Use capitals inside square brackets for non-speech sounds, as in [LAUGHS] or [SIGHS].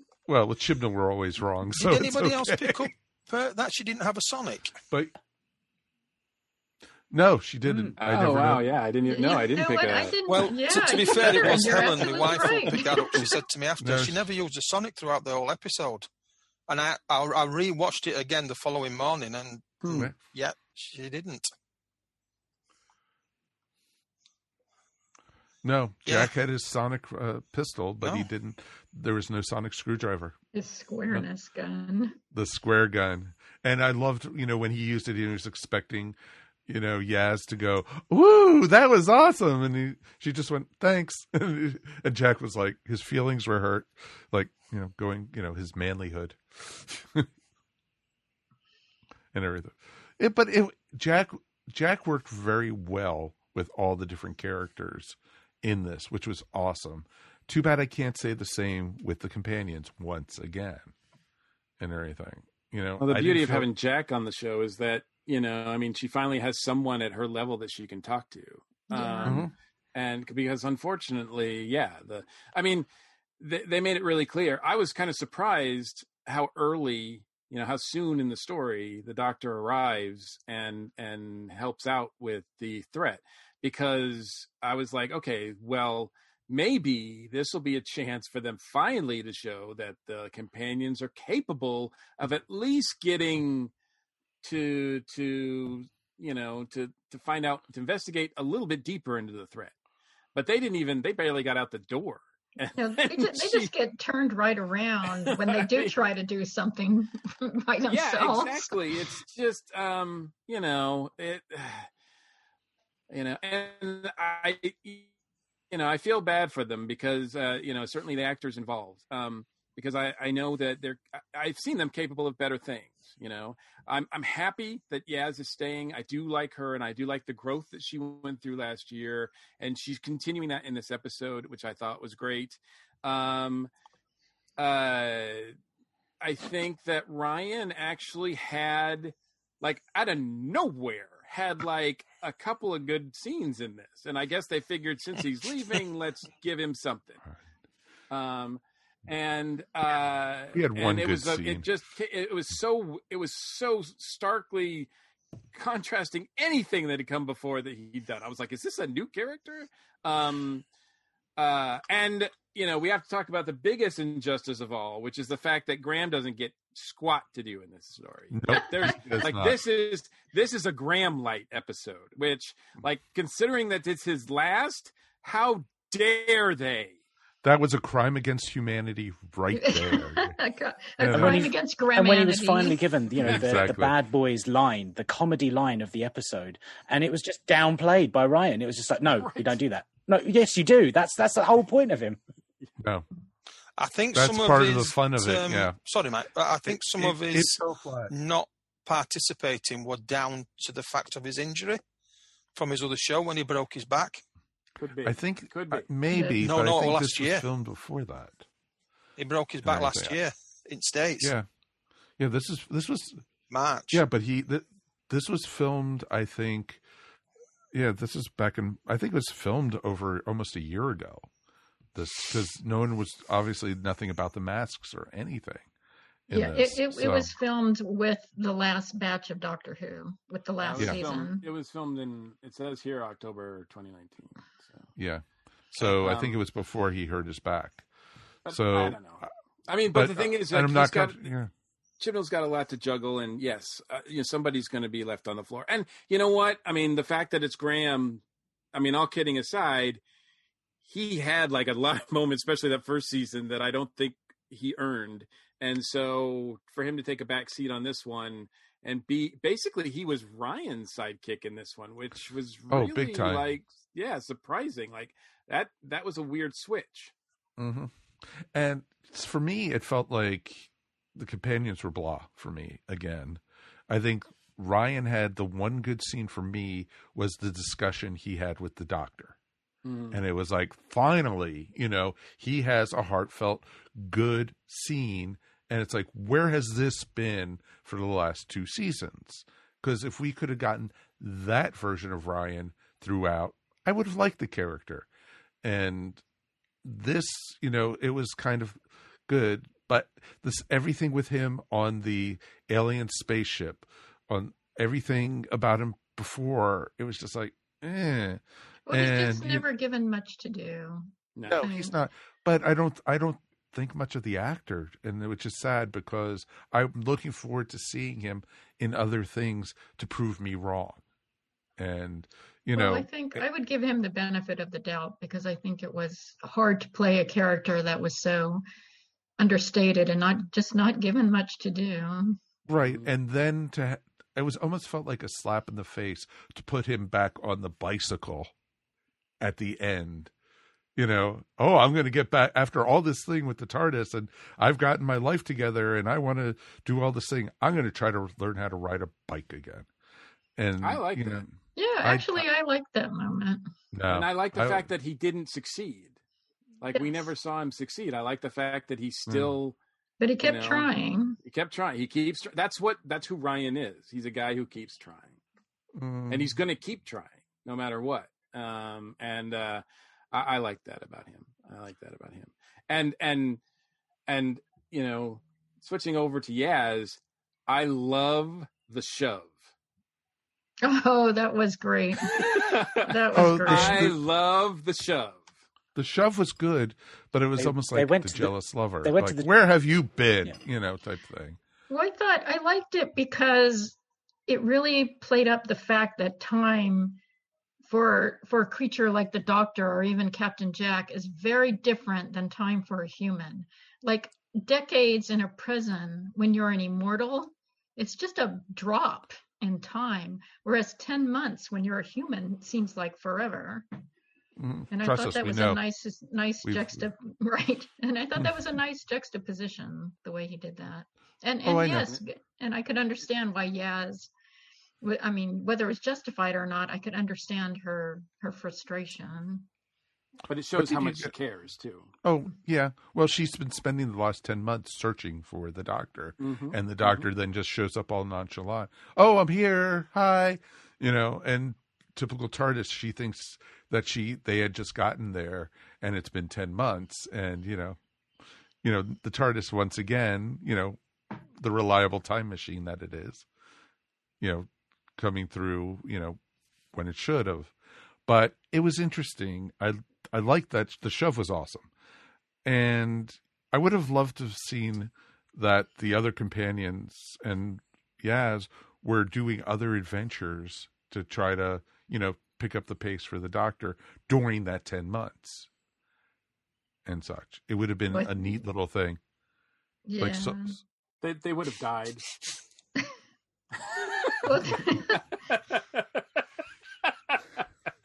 well with chibnall we're always wrong so Did anybody else okay. pick up uh, that she didn't have a Sonic? but no she didn't i Oh, never wow, know. yeah, I didn't even- no, I didn't You know pick it a- I didn't, Well, yeah, to, to be fair, it was Helen, my wife, right. who picked that up. She said to me after, No, she she- never used a Sonic throughout the whole episode. And I, I, I rewatched it again the following morning, and Hmm. yeah, she didn't. no Yeah. jack had his sonic uh, pistol but he didn't there was no sonic screwdriver His squareness gun. the square gun. And I loved, you know, when he used it, he was expecting, you know, Yaz to go, "Woo, that was awesome," and he, she just went, "Thanks." [LAUGHS] and Jack was like, his feelings were hurt, like you know, going, you know, his manlyhood [LAUGHS] and everything. It, but it, Jack Jack worked very well with all the different characters in this, which was awesome. Too bad I can't say the same with the companions once again and everything. You know, Well, the beauty of feel- having Jack on the show is that you know, I mean, she finally has someone at her level that she can talk to. Yeah. Um, Mhm. And because unfortunately, yeah, the I mean, they, they made it really clear. I was kind of surprised how early, you know, how soon in the story the doctor arrives and and helps out with the threat because I was like, okay, well, maybe this will be a chance for them finally to show that the companions are capable of at least getting to to you know to to find out to investigate a little bit deeper into the threat. But they didn't even they barely got out the door. [LAUGHS] Know, they, just, they just get turned right around when they do [LAUGHS] try to do something [LAUGHS] by themselves. yeah exactly. It's just um you know it [SIGHS] you know and i you know i feel bad for them because uh you know certainly the actors involved. Um because i i know that they're i've seen them capable of better things you know i'm i'm happy that yaz is staying i do like her and i do like the growth that she went through last year and she's continuing that in this episode which i thought was great um uh I think that Ryan actually had like out of nowhere had like a couple of good scenes in this. And I guess they figured since he's [LAUGHS] leaving, let's give him something. Um and uh He had and one it good was scene. it just it was so it was so starkly contrasting anything that had come before that he'd done. I was like, is this a new character? Um uh and you know we have to talk about the biggest injustice of all which is the fact that graham doesn't get squat to do in this story Nope, [LAUGHS] like not. this is this is a graham light episode which like considering that it's his last how dare they that was a crime against humanity right [LAUGHS] there. a cri- And a when he- and when he was finally given, you know, the, the bad boys line, the comedy line of the episode, and it was just downplayed by Ryan. It was just like, no, you don't do that. No, yes, you do. That's that's the whole point of him. No, I think That's some of part his, of the fun of it, um, yeah. Sorry, mate. I think some It- of his so not participating were down to the fact of his injury from his other show when he broke his back. Could be. I think Could be. uh, maybe, No, but no, I think last this year. was filmed before that. He broke his back last year in States. Yeah, yeah. This is this was March. Yeah, but he th- this was filmed. I think. Yeah, this is back in. I think it was filmed over almost a year ago. This because no one was obviously nothing about the masks or anything. in Yeah, this, it, it, it was filmed with the last batch of Doctor Who, with the last It was season. filmed- it was filmed in. It says here October 2019. So. Yeah, so I Um, think it was before he hurt his back. So I don't know. I mean, but, the thing is, and like, I'm not. got, yeah. Chibnall's got a lot to juggle, and yes, uh, you know somebody's going to be left on the floor. And you know what? I mean, the fact that it's Graham. I mean, all kidding aside, he had like a [LAUGHS] lot of moments, especially that first season, that I don't think he earned. And so, for him to take a back seat on this one and be basically he was Ryan's sidekick in this one, which was Oh, big time. like yeah, surprising. Like that that was a weird switch. hmm And for me, it felt like the companions were blah for me again. I think Ryan had the one good scene for me was the discussion he had with the doctor. Mhm. And it was like, finally, you know, he has a heartfelt, good scene. And it's like, where has this been for the last two seasons? Because if we could have gotten that version of Ryan throughout, I would have liked the character. And this, you know, it was kind of good, but this everything with him on the alien spaceship, on everything about him before, it was just like, eh. Well, he's and just you- never given much to do. no, I he's not. But I don't. I don't think much of the actor, and which is sad because I'm looking forward to seeing him in other things to prove me wrong. And you well, know, I think eh I would give him the benefit of the doubt because I think it was hard to play a character that was so understated and not just not given much to do. right, and then to it was almost felt like a slap in the face to put him back on the bicycle at the end. You know, oh, I'm going to get back after all this thing with the TARDIS, and I've gotten my life together, and I want to do all this thing. I'm going to try to learn how to ride a bike again. And I like you that. know, Yeah, I- actually, I, like that moment. No, and I like the I- fact that he didn't succeed. Like we never saw him succeed. I like the fact that he still. But he you kept know, trying. He kept trying. He keeps. That's what. That's who Ryan is. He's a guy who keeps trying, and he's going to keep trying no matter what. Um, and uh, I, I like that about him. I like that about him. And and and you know, switching over to Yaz, I love the shove. Oh, that was great. [LAUGHS] that was Oh, the great. sh- I love the shove. the shove was good, but it was They- almost they like went the to the- jealous lover. they went like, to the- where have you been? You know, type thing. Well, I thought I liked it because it really played up the fact that time for for a creature like the Doctor or even Captain Jack is very different than time for a human. Like decades in a prison when you're an immortal, it's just a drop in time, whereas ten months when you're a human seems like forever. Mhm. And I thought us, that was know. a nice, nice We've- juxtap, [LAUGHS] right? And I thought that was a [LAUGHS] nice juxtaposition the way he did that. And Oh, and know. yes, and I could understand why Yaz. i mean, whether it was justified or not, I could understand her her frustration. But it shows did how you much she cares too. Oh yeah. Well, she's been spending the last ten months searching for the doctor, Mhm. and the doctor then just shows up all nonchalant. Oh, I'm here. Hi. You know, and typical TARDIS, she thinks that she they had just gotten there, and it's been ten months, and you know, you know the TARDIS once again, you know, the reliable time machine that it is, you know, coming through, you know, when it should have. But it was interesting. I I liked that the shove was awesome. And I would have loved to have seen that the other companions and Yaz were doing other adventures to try to, you know, pick up the pace for the doctor during that 10 months and such. It would have been But- a neat little thing. Like so, Yeah. They they would have died. [LAUGHS] [LAUGHS] [LAUGHS]